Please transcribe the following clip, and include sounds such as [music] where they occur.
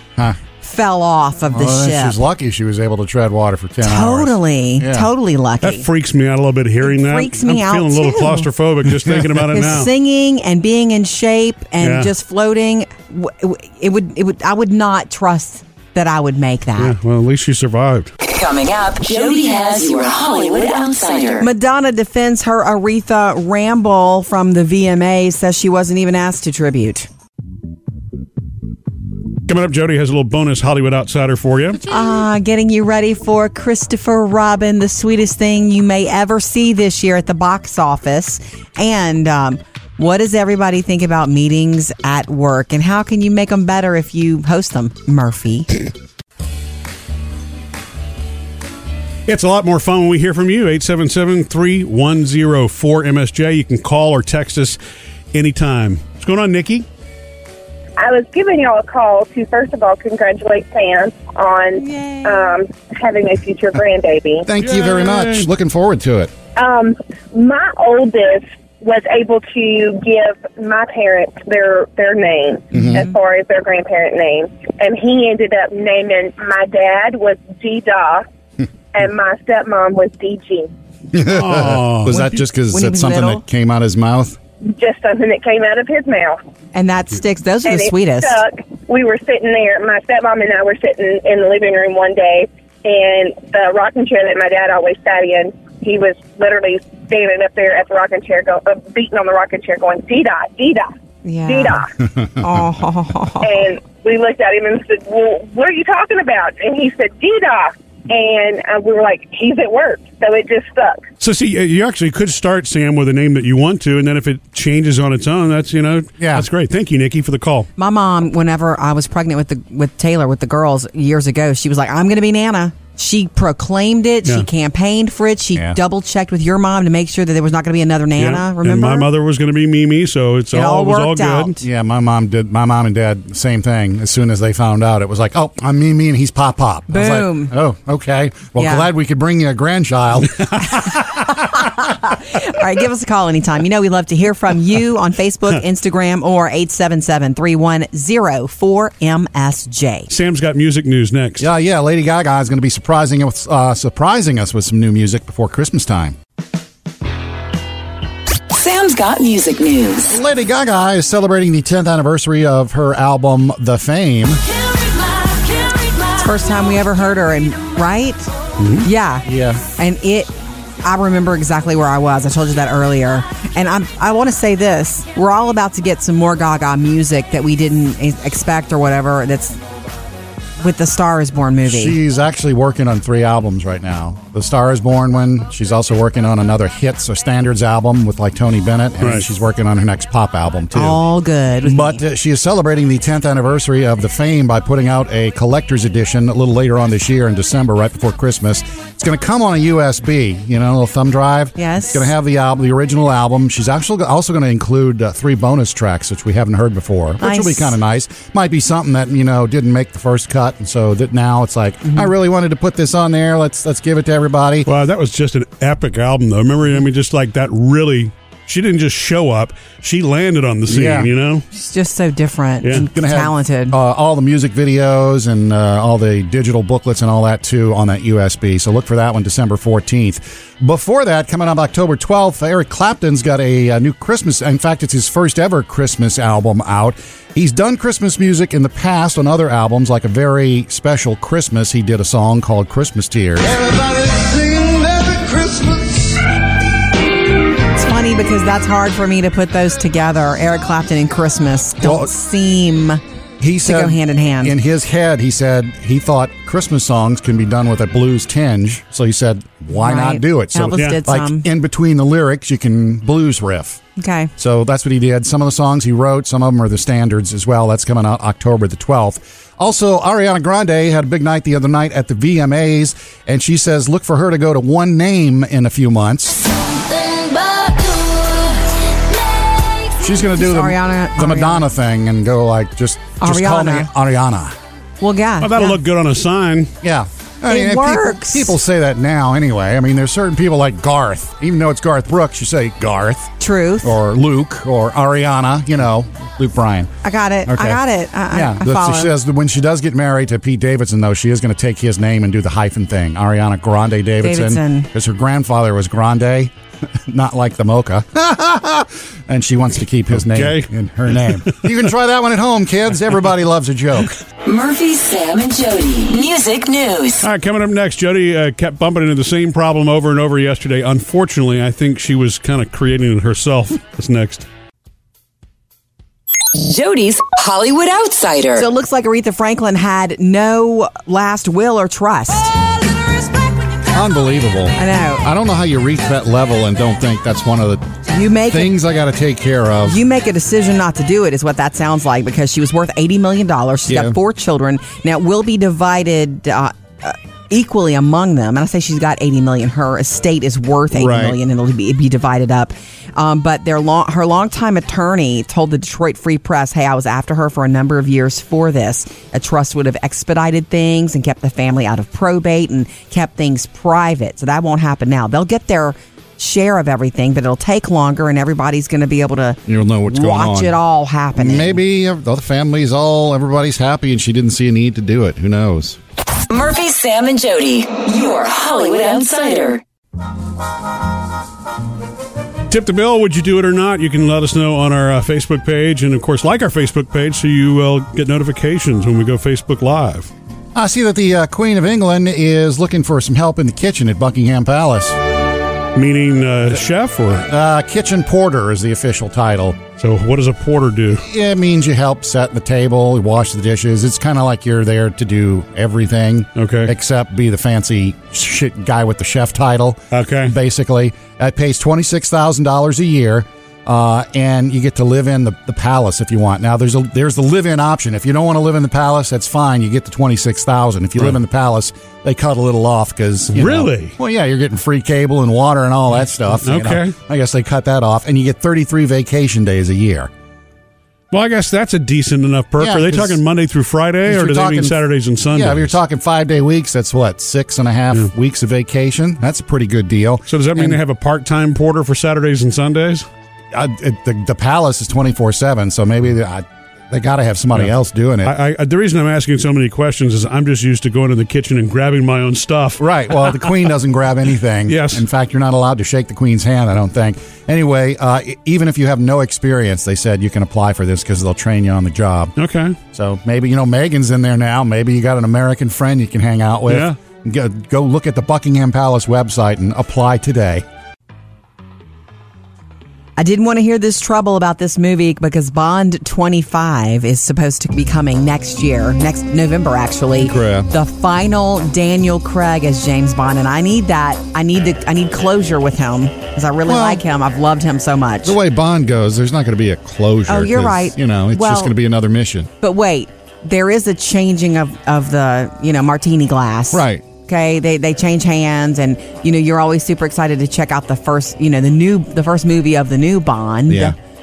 Huh. fell off of the Well, then she's ship. lucky she was able to tread water for 10 hours. Totally, Yeah. totally That lucky. freaks me out a little bit hearing that. freaks me I'm out, feeling a little too. claustrophobic just thinking about [laughs] it The now. singing and being in shape and Yeah. just floating, w- w- it would, it would, I would not trust that I would make that. Yeah, well, at least she survived. Coming up, Jody has your Hollywood Outsider. Madonna defends her Aretha Ramble from the VMA, says she wasn't even asked to tribute. Coming up, Jody has a little bonus Hollywood outsider for you. Ah, getting you ready for Christopher Robin, the sweetest thing you may ever see this year at the box office. And um, what does everybody think about meetings at work, and how can you make them better if you host them, Murphy? It's a lot more fun when we hear from you. 877-310-4MSJ. You can call or text us anytime. What's going on, Nikki? I was giving y'all a call to first of all congratulate Sam on um, having a future grandbaby. Thank you very much. Looking forward to it. Um, my oldest was able to give my parents their their name Mhm. as far as their grandparent name, and he ended up naming my dad was D Da, and my stepmom was DG. was that just because When he it's was something little? that came out his mouth? Just something that came out of his mouth. and that sticks. Those are and the it sweetest. stuck. We were sitting there. My stepmom and I were sitting in the living room one day, and the rocking chair that my dad always sat in, he was literally standing up there at the rocking chair, go, uh, beating on the rocking chair, going, Dida, Dida, Yeah. [laughs] Oh. Dida. And we looked at him and said, Well, what are you talking about? And he said, Dida. And uh, we were like, He's at work. So it just stuck. So see, uh, you actually could start Sam with a name that you want to, and then if it changes on its own, that's you know, yeah, that's great. Thank you, Nikki, for the call. My mom, whenever I was pregnant with the with Taylor with the girls years ago, she was like, "I'm going to be Nana." She proclaimed it. Yeah. She campaigned for it. She Yeah. double checked with your mom to make sure that there was not going to be another Nana. Yeah. Remember? And my mother was going to be Mimi, so it's It all, all it was all worked good. out. Yeah, my mom did. My mom and dad, same thing. As soon as they found out, it was like, oh, I'm Mimi and he's Pop Pop. I was like, Boom. oh, okay. Well, Yeah. glad we could bring you a [laughs] grandchild. All right, give us a call anytime. You know, we love to hear from [laughs] you on Facebook, Instagram, or 877 310 4MSJ. Sam's got music news next. Yeah, yeah. Lady Gaga is going to be surprising us, uh, surprising us with some new music before Christmas time. Sam's got music news. Lady Gaga is celebrating the 10th anniversary of her album The Fame. First time we ever heard her, and right? Mm-hmm. Yeah. Yeah. And it, I remember exactly where I was. I told you that earlier. And I'm, I want to say this we're all about to get some more Gaga music that we didn't e- expect or whatever that's with the Star is Born movie. She's actually working on three albums right now. The Star is Born one. She's also working on another hits or standards album with like Tony Bennett, and Right. Oh, she's working on her next pop album too. All good. But uh, she is celebrating the 10th anniversary of the fame by putting out a collector's edition a little later on this year in December, right before Christmas. It's going to come on a USB, you know, a little thumb drive. Yes. It's going to have the album, the original album. She's actually also going to include uh, three bonus tracks, which we haven't heard before, which will be Nice. kind of nice. Might be something that you know didn't make the first cut, and so that now it's like Mm-hmm. I really wanted to put this on there. Let's let's give it to everybody. Wow, that was just an epic album, though. Remember, I mean, just like that really. She didn't just show up; she landed on the scene. Yeah. You know, She's just so different Yeah. and Gonna have, talented. uh, all the music videos and uh, all the digital booklets and all that too on that USB. So look for that one December 14th. Before that, coming up October 12th, Eric Clapton's got a, uh new Christmas. In fact, it's his first ever Christmas album out. He's done Christmas music in the past on other albums, like a very special Christmas. He did a song called Christmas Tears. Everybody's singing Merry Christmas. It's funny because that's hard for me to put those together. Eric Clapton and Christmas don't seem He said, to go hand in hand. In his head, he said he thought Christmas songs can be done with a blues tinge. So he said, why Right. not do it? So, Elvis Yeah. did like some. in between the lyrics, you can blues riff. okay. So that's what he did. Some of the songs he wrote, some of them are the standards as well. That's coming out October the 12th. Also, Ariana Grande had a big night the other night at the VMAs, and she says, look for her to go to one name in a few months. She's going to do the, Ariana- the Madonna thing and go like, just, just call me Ariana. Ariana. Well, yeah. Oh, well, that'll yeah. look good on a sign. Yeah. I It mean, people- works. People, say that now anyway. I mean, there's certain people like Garth. Even though it's Garth Brooks, you say Garth. Truth. Or Luke or Ariana, you know, Luke Bryan. I got it. I got it. I, I- yeah, I that's- follow. she says that when she does get married to Pete Davidson, though, she is going to take his name and do the hyphen thing. Ariana Grande Davidson. Davidson. Because her grandfather was Grande, [laughs] not like the mocha. [laughs] and she wants to keep his Okay. name in her [laughs] name. you can try that one at home, kids. Everybody loves a joke. Murphy, Sam, and Jody. Music news. All right, coming up next, Jody uh, kept bumping into the same problem over and over yesterday. Unfortunately, I think she was kind of creating it herself. [laughs] That's next. Jody's Hollywood Outsider. [laughs] So it looks like Aretha Franklin had no last will or trust. Unbelievable. I know. I don't know how you reach that level and don't think that's one of the You make a, things I got to take care of. you make a decision not to do it is what that sounds like because she was worth eighty million dollars. She's Yeah. got four children now. It will be divided. Uh, uh, Equally among them, and I say she's got eighty million. Her estate is worth eighty Right. million, and it'll be, it'd be divided up. Um, but their long, her longtime attorney told the Detroit Free Press, "Hey, I was after her for a number of years for this. A trust would have expedited things and kept the family out of probate and kept things private. So that won't happen now. They'll get their share of everything, but it'll take longer, and everybody's going to be able to You'll know what's going watch on. it all happening. Maybe uh, the family's all, everybody's happy, and she didn't see a need to do it. Who knows? Murphy, Sam, and Jody. Your Hollywood Outsider. Tip the bill. Would you do it or not? You can let us know on our uh, Facebook page, and of course, like our Facebook page so you will get notifications when we go Facebook Live. I see that the uh, Queen of England is looking for some help in the kitchen at Buckingham Palace. Meaning uh, chef, or Uh, kitchen porter is the official title. so. What does a porter do? It means you help set the table, you wash the dishes. It's kind of like you're there to do everything. Okay. Except be the fancy shit guy with the chef title. Okay. Basically, that pays twenty six thousand dollars a year, uh, and you get to live in the, the palace if you want. Now, there's a there's the live in option. If you don't want to live in the palace, that's fine. You get the twenty six thousand. If you live Right. in the palace, they cut a little off because Really? well, yeah, you're getting free cable and water and all that stuff. you know. Okay. I guess they cut that off, and you get thirty three vacation days a year. Well, I guess that's a decent enough perk. Yeah, Are they 'cause- talking Monday through Friday, If or you're do they mean talking- Saturdays and Sundays? Yeah, if you're talking five day weeks, that's what six and a half weeks of vacation. That's a pretty good deal. so does that mean And, they have a part-time porter for Saturdays and Sundays? uh, it- the, the palace is twenty four seven? So maybe they, I, they got to have somebody Yeah. else doing it. I, I, the reason I'm asking so many questions is I'm just used to going to the kitchen and grabbing my own stuff. Right. Well, the queen [laughs] doesn't grab anything. Yes. In fact, you're not allowed to shake the queen's hand. I don't think. Anyway, uh, e- even if you have no experience, they said you can apply for this because they'll train you on the job. Okay. So maybe you know Megan's in there now. Maybe you got an American friend you can hang out with. Yeah. Go, go look at the Buckingham Palace website and apply today. I didn't want to hear this trouble about this movie because Bond 25 is supposed to be coming next year, next November actually. Correct. The final Daniel Craig as James Bond, and I need that. I need the. I need closure with him because I really Well- like him. I've loved him so much. The way Bond goes, there's not going to be a closure. Oh, you're 'cause, right. You know, it's Well- just going to be another mission. But wait, there is a changing of, of the, you know, martini glass. Right. Okay, they, they change hands and you know, you're always super excited to check out the first you know, the new the first movie of the new Bond. Yeah.